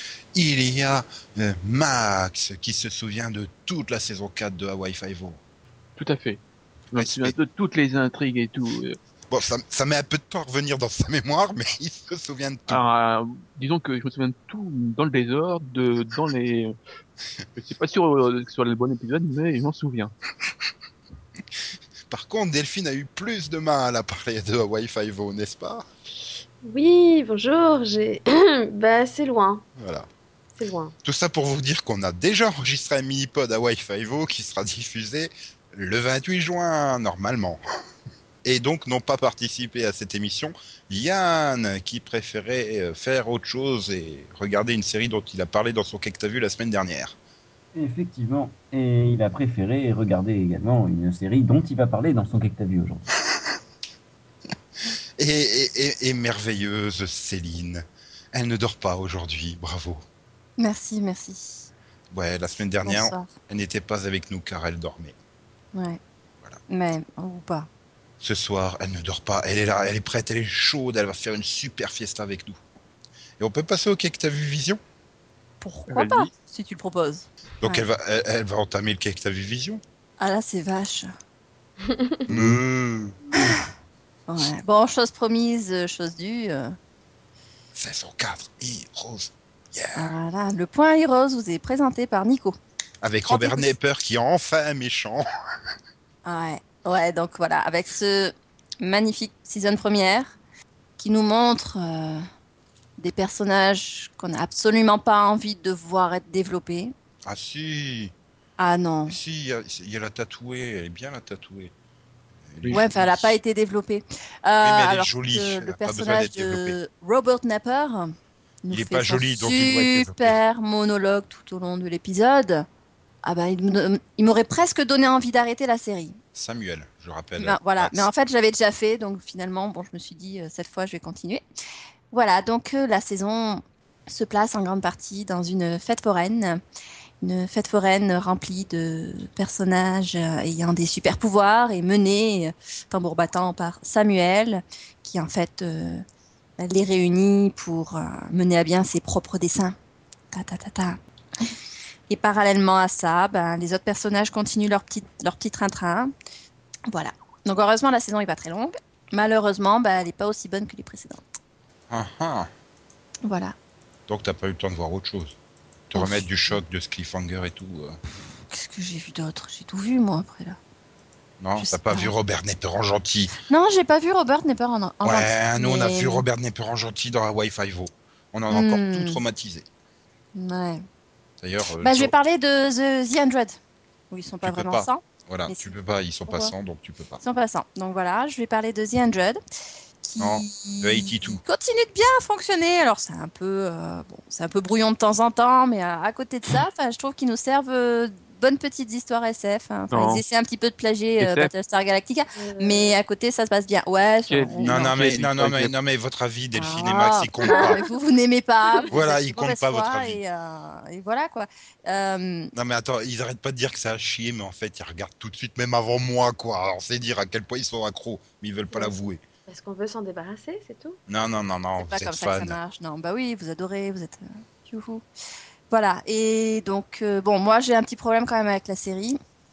il y a euh, Max qui se souvient de toute la saison 4 de Hawaii Five-O. Tout à fait. Ouais, de toutes les intrigues et tout. Bon, ça, ça met un peu de temps à revenir dans sa mémoire, mais il se souvient de tout. Alors, euh, disons que je me souviens de tout dans le désordre, de, dans les... Je suis pas sûr euh, sur le bon épisode, mais je m'en souviens. Par contre, Delphine a eu plus de mal à parler de Hawaii Five-O, n'est-ce pas? Oui, bonjour, j'ai... bah, c'est loin, Voilà. c'est loin. Tout ça pour vous dire qu'on a déjà enregistré un mini-pod Hawaii Five-O qui sera diffusé le 28 juin, normalement. Et donc n'ont pas participé à cette émission Yann, qui préférait euh, faire autre chose et regarder une série dont il a parlé dans son Qu'est-ce que t'as vu la semaine dernière. Effectivement. Et il a préféré regarder également une série dont il va parler dans son Qu'est-ce que t'as vu aujourd'hui. Et, et- et- et merveilleuse Céline. Elle ne dort pas aujourd'hui, bravo. Merci, merci. Ouais, la semaine dernière, Bonsoir. elle n'était pas avec nous car elle dormait. Ouais. Voilà. Mais, ou pas. Ce soir, elle ne dort pas. Elle est là, elle est prête, elle est chaude. Elle va faire une super fiesta avec nous. Et on peut passer au que t'as vu Vision? Pourquoi Vas-y. pas, si tu le proposes. Donc Ouais. elle va, elle, elle va entamer le que t'as vu Vision? Ah là, c'est vache. Mmh. Ouais. Bon, chose promise, chose due. euh, Saison 4, Heroes. Yeah. Voilà, le point Heroes vous est présenté par Nico. Avec Robert. Nepper qui est enfin méchant. Ouais. Ouais, donc voilà, avec ce magnifique season première qui nous montre euh, des personnages qu'on n'a absolument pas envie de voir être développés. Ah si, Ah non. si, il y, a- il y a la tatouée. Elle est bien la tatouée. Elle est Oui. Ouais, enfin, elle n'a pas été développée. Euh, mais elle est alors jolie, que elle le personnage de Robert Napper nous Il est fait pas joli, donc il doit être monologue tout au long de l'épisode. Ah me- il m'aurait presque donné envie d'arrêter la série. Samuel, je rappelle. Ben, voilà, Max. mais en fait, j'avais déjà fait, donc finalement, bon, je me suis dit, euh, cette fois, je vais continuer. Voilà, donc euh, la saison se place en grande partie dans une fête foraine. Une fête foraine remplie de personnages euh, ayant des super pouvoirs et menée tambour battant par Samuel, qui en fait euh, les réunit pour mener à bien ses propres dessins. Ta, ta, ta, ta. Et parallèlement à ça, ben, les autres personnages continuent leur petit, leur petit train-train. Voilà. Donc heureusement, la saison n'est pas très longue. Malheureusement, bah, elle n'est pas aussi bonne que les précédentes. Ah, ah. Voilà. Donc t'as pas eu le temps de voir autre chose. Te Oh. remettre du choc de ce cliffhanger et tout. euh. Qu'est-ce que j'ai vu d'autre? J'ai tout vu, moi, après, là. Non, t'as pas pas. vu Robert Nepper en gentil. Non, j'ai pas vu Robert Nepper en, en ouais, nous on a vu Robert Nepper en gentil dans Hawaii Five-O. On en a encore Hmm. tout traumatisé. Ouais. D'ailleurs, euh, Bah, je vais parler de The, The Hundred, où ils sont pas Tu vraiment pas. 100, voilà, mais tu peux pas, ils sont Pourquoi passants, donc tu peux pas. ils sont pas 100. Donc voilà, je vais parler de The Hundred, qui Non, de 82. continue de bien fonctionner. Alors c'est un peu, euh, bon, c'est un peu brouillon de temps en temps, mais à, à côté de ça, je trouve qu'ils nous servent euh, bonnes petites histoires SF. hein. Enfin, ils essaient un petit peu de plagier euh. Battlestar Galactica, Euh, mais à côté ça se passe bien. Ouais. Non, non, Non, mais, non, non, mais, non, mais votre avis, Delphine et Ah, Max, il compte ah, pas. vous, vous n'aimez pas. vous Voilà, êtes il de compte mauvaise pas votre avis. Et, euh, et voilà quoi. Euh, Non, mais attends, ils arrêtent pas de dire que ça a chier, mais en fait, ils regardent tout de suite, même avant moi, quoi. Alors, c'est dire à quel point ils sont accros, mais ils veulent pas l'avouer. Est-ce qu'on veut s'en débarrasser, c'est tout? Non, non, non, non, c'est pas vous comme êtes ça que ça fan. marche. Non, bah oui, vous adorez, vous êtes. youhou. Voilà. Et donc, euh, bon, moi j'ai un petit problème quand même avec la série.